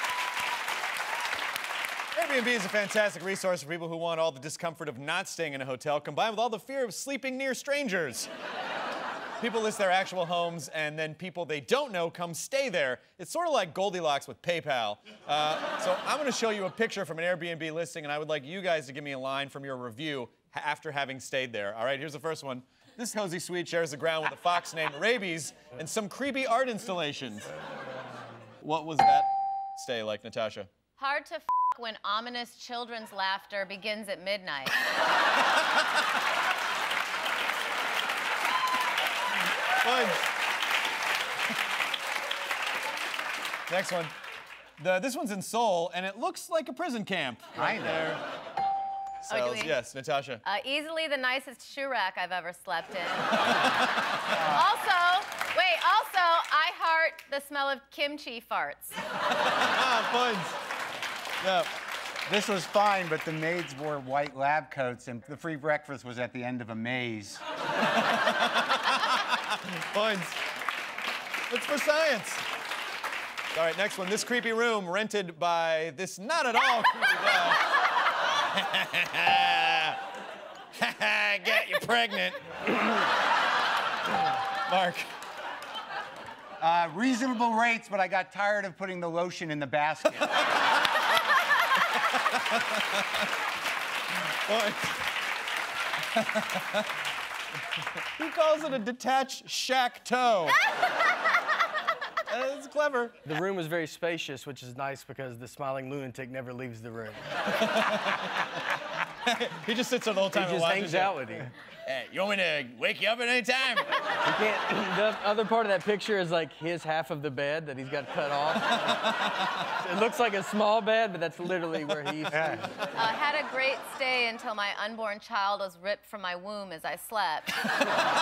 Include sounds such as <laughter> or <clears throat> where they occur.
Airbnb is a fantastic resource for people who want all the discomfort of not staying in a hotel combined with all the fear of sleeping near strangers. people list their actual homes, and then people they don't know come stay there. It's sort of like Goldilocks with PayPal. Uh, so I'm going to show you a picture from an Airbnb listing, and I would like you guys to give me a line from your review after having stayed there. All right, here's the first one. This cozy suite shares the ground with a fox named Rabies and some creepy art installations. What was that stay like, Natasha? Hard to f when ominous children's laughter begins at midnight. <laughs> Fun. Next one. The, this one's in Seoul, and it looks like a prison camp. I know. There. Oh, do Cells. we- yes, Natasha. Uh, easily the nicest shoe rack I've ever slept in. <laughs> <laughs> also, wait, also, I heart the smell of kimchi farts. <laughs> Ah, Buns. Yeah. This was fine, but the maids wore white lab coats, and the free breakfast was at the end of a maze. Buns. It's for science. All right, next one. This creepy room rented by this not at all creepy guy. <laughs> Get you pregnant. Marc. Uh, reasonable rates, but I got tired of putting the lotion in the basket. <laughs> Buns. he calls it a detached shack toe. <laughs> That's clever. The room was very spacious, which is nice because the smiling lunatic never leaves the room. <laughs> He just sits there the whole time and just hangs you. out with you. Hey, you want me to wake you up at any time? <laughs> You can't. <clears throat> The other part of that picture is like his half of the bed that he's got cut off. it looks like a small bed, but that's literally where he used to. Uh, had a great stay until my unborn child was ripped from my womb as I slept.